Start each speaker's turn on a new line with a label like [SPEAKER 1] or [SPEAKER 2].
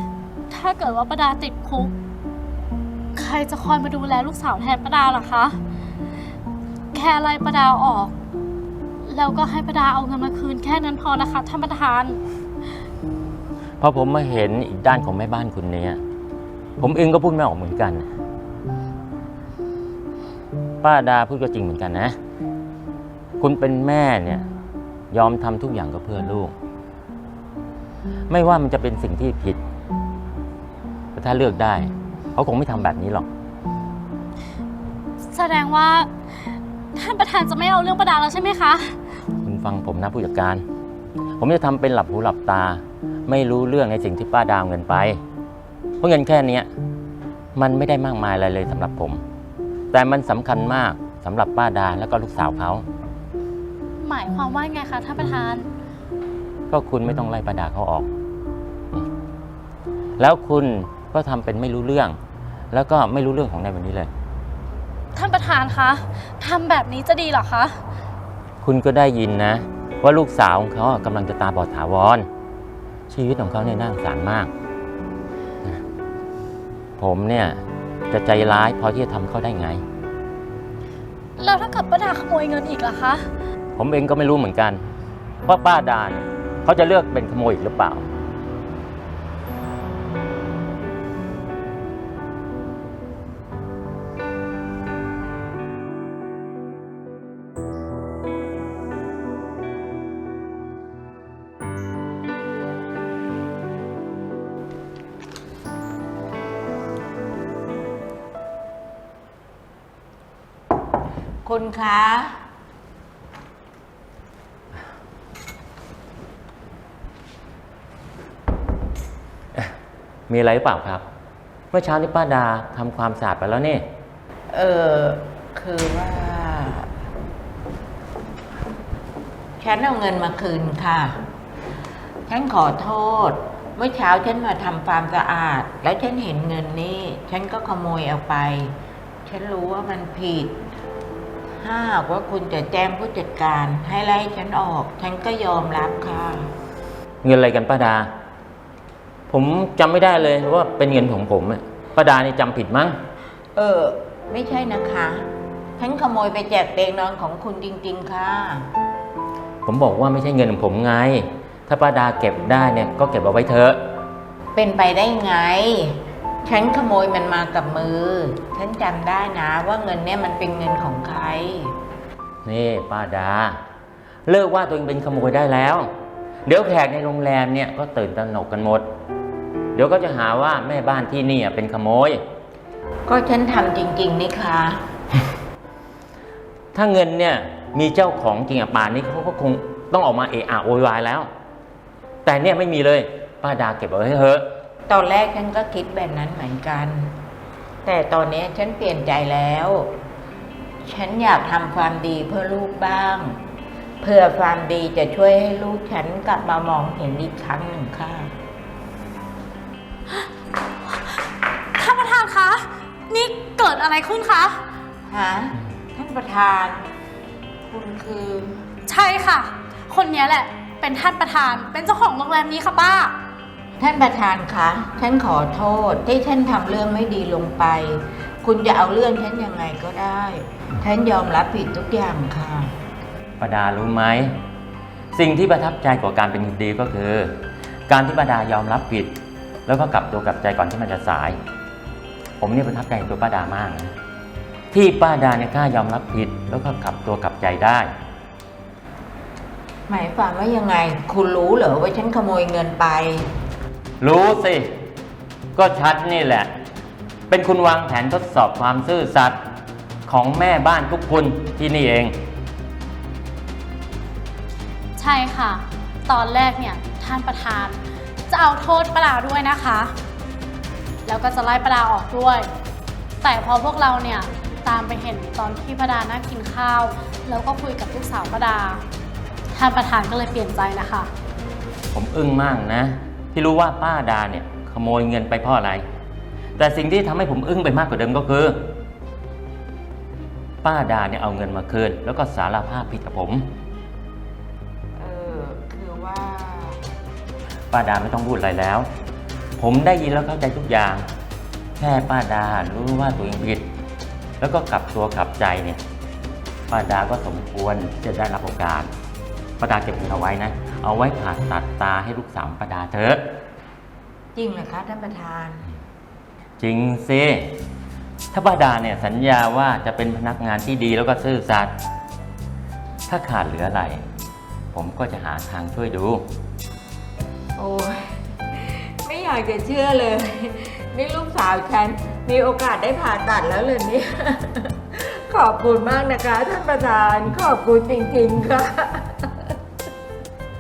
[SPEAKER 1] ถ้าเกิดว่าประดาติดคุก ใครจะคอยมาดูแลลูกสาวแทนประดาล่ะคะ แค่ไล่ประดาออก แล้วก็ให้ประดาเอาเงินมาคืนแค่นั้นพอนะคะท่านประธาน
[SPEAKER 2] พอผมมาเห็นอีกด้านของแม่บ้านคุณเนี่ยผมเองก็พูดไม่ออกเหมือนกัน ป้าดาพูดก็จริงเหมือนกันนะ คุณเป็นแม่เนี่ย ยอมทำทุกอย่างก็เพื่อลูก ไม่ว่ามันจะเป็นสิ่งที่ผิด ถ้าเลือกได้เขาคงไม่ทำแบบนี้หรอก
[SPEAKER 1] แสดงว่า ท่านประธานจะไม่เอาเรื่องประดาแล้วใช่ไหมคะ
[SPEAKER 2] คุณฟังผมนะผู้จัดการ ผมจะทำเป็นหลับหูหลับตา ไม่รู้เรื่องในสิ่งที่ป้าดาวเงินไป เพราะเงินแค่เนี้ยมันไม่ได้มากมายอะไรเลยสำหรับผม แต่มันสำคัญมากสำหรับป้าดาแล้วก็ลูกสาวเขา
[SPEAKER 1] หมายความว่าไงคะท่านประธาน
[SPEAKER 2] ก็คุณไม่ต้องไล่ป้าดาเขาออก แล้วคุณ ก็ทำเป็นไม่รู้เรื่อง แล้วก็ไม่รู้เรื่องของในวันนี้เลย
[SPEAKER 1] ท่านประธานคะทำแบบนี้จะดีเหรอคะ
[SPEAKER 2] คุณก็ได้ยินนะ ว่าลูกสาวของเขากำลังจะตาบอดถาวร ชีวิตของเขาเนี่ยน่าสงสารมากนะผมเนี่ยจะใจร้ายพอที่จะทำเขาได้ไง
[SPEAKER 1] แล้วถ้าเกิดประดาขโมยเงินอีกล่ะคะ
[SPEAKER 2] ผมเองก็ไม่รู้เหมือนกันว่าป้าดาเนี่ยเขาจะเลือกเป็นขโมยอีกหรือเปล่า
[SPEAKER 3] คุณคะ
[SPEAKER 2] มีอะไรหรือเปล่าครับ เมื่อเช้านี้ป้าดาทำความสะอาดไปแล้วนี่
[SPEAKER 3] เออ คือว่า ฉันเอาเงินมาคืนค่ะ ฉันขอโทษ เมื่อเช้าฉันมาทำความสะอาด แล้วฉันเห็นเงินนี่ ฉันก็ขโมยเอาไป ฉันรู้ว่ามันผิด ถ้าหากว่าคุณจะแจ้งผู้จัดการให้ไล่ฉันออก ฉันก็ยอมรับค่ะ
[SPEAKER 2] เงินอะไรกันป้าดา ผมจำไม่ได้เลยว่าเป็นเงินของผมอะป้าดานี่จำผิดมั้ง
[SPEAKER 3] เออ ไม่ใช่นะคะ ฉันขโมยไปแจกเตียงนอนของคุณจริง ๆ ค่ะ
[SPEAKER 2] ผมบอกว่าไม่ใช่เงินของผมไง ถ้าป้าดาเก็บได้เนี่ยก็เก็บเอาไว้เถอะ
[SPEAKER 3] เป็นไปได้ไง ฉันขโมยมันมากับมือ ฉันจำได้นะว่าเงินเนี่ยมันเป็นเงินของใคร
[SPEAKER 2] นี่ป้าดา เลิกว่าตัวเองเป็นขโมยได้แล้ว เดี๋ยวแขกในโรงแรมเนี่ยก็ตื่นตระหนกกันหมด เดี๋ยวก็จะหาว่าแม่บ้านที่นี่อะเป็นขโมย
[SPEAKER 3] ก็ฉันทำจริงๆนี่คะ
[SPEAKER 2] ถ้าเงินเนี่ยมีเจ้าของจริงอะป่านนี้เขาก็คงต้องออกมาเอะอะโวยวายแล้ว แต่เนี่ยไม่มีเลย ป้าดาเก็บเอาไว้ให้เถอะ
[SPEAKER 3] ตอนแรกฉันก็คิดแบบนั้นเหมือนกัน แต่ตอนนี้ฉันเปลี่ยนใจแล้ว ฉันอยากทำความดีเพื่อลูกบ้าง เพื่อความดีจะช่วยให้ลูกฉันกลับมามองเห็นอีกครั้งหนึ่งค่ะ
[SPEAKER 1] ท่านประธานคะ นี่เกิดอะไรขึ้นคะ
[SPEAKER 3] ฮะ ท่านประธาน คุณคือ
[SPEAKER 1] ใช่ค่ะ คนนี้แหละ เป็นท่านประธาน เป็นเจ้าของโรงแรมนี้ค่ะป้า
[SPEAKER 3] ท่านประธานคะฉันขอโทษที่ฉันทำเรื่องไม่ดีลงไป คุณจะเอาเรื่องฉันยังไงก็ได้ฉันยอมรับผิดทุกอย่างค่ะ
[SPEAKER 2] ป้าดารู้ไหม สิ่งที่ประทับใจกว่าการเป็นคนดีก็คือ การที่ป้าดายอมรับผิด แล้วก็กลับตัวกลับใจก่อนที่มันจะสาย ผมเนี่ยประทับใจในตัวป้าดามากนะที่ป้าดาเนี่ยกล้ายอมรับผิด แล้วก็กลับตัวกลับใจได้
[SPEAKER 3] หมายความว่ายังไง คุณรู้เหรอว่าฉันขโมยเงินไป
[SPEAKER 2] รู้สิ ก็ชัดนี่แหละ เป็นคุณวางแผนทดสอบความซื่อสัตย์ของแม่บ้านทุกคนที่นี่เอง
[SPEAKER 1] ใช่ค่ะ ตอนแรกเนี่ยท่านประธาน จะเอาโทษประดาด้วยนะคะ แล้วก็จะไล่ประดาออกด้วย แต่พอพวกเราเนี่ยตามไปเห็นตอนที่ประดานั่งกินข้าว แล้วก็คุยกับลูกสาวประดาท่านประธานก็เลยเปลี่ยนใจนะคะ
[SPEAKER 2] ผมอึ้งมากนะ ที่รู้ว่าป้าดาเนี่ยขโมยเงินไปเพราะอะไร แต่สิ่งที่ทำให้ผมอึ้งไปมากกว่าเดิมก็คือ ป้าดาเนี่ยเอาเงินมาคืน แล้วก็สารภาพผิดกับผม
[SPEAKER 3] เออคือว่า
[SPEAKER 2] ป้าดาไม่ต้องพูดอะไรแล้ว ผมได้ยินแล้วเข้าใจทุกอย่าง แค่ป้าดารู้ว่าตัวเองผิด แล้วก็กลับตัวกลับใจเนี่ย ป้าดาก็สมควรที่จะได้รับโอกาส ป้าดาเก็บเงินเอาไว้นะ เอาไว้ผ่าตัดตาให้ลูกสาวป้าดาเถอะ
[SPEAKER 3] จริงเหรอคะท่านประธาน
[SPEAKER 2] จริงสิถ้าป้าดาเนี่ยสัญญาว่าจะเป็นพนักงานที่ดีแล้วก็ซื่อสัตย์ ถ้าขาดเหลืออะไร ผมก็จะหาทางช่วยดู
[SPEAKER 3] โอ้ยไม่อยากจะเชื่อเลย นี่ลูกสาวฉันมีโอกาสได้ผ่าตัดแล้วเลยเนี่ย ขอบคุณมากนะคะท่านประธาน ขอบคุณจริงๆค่ะ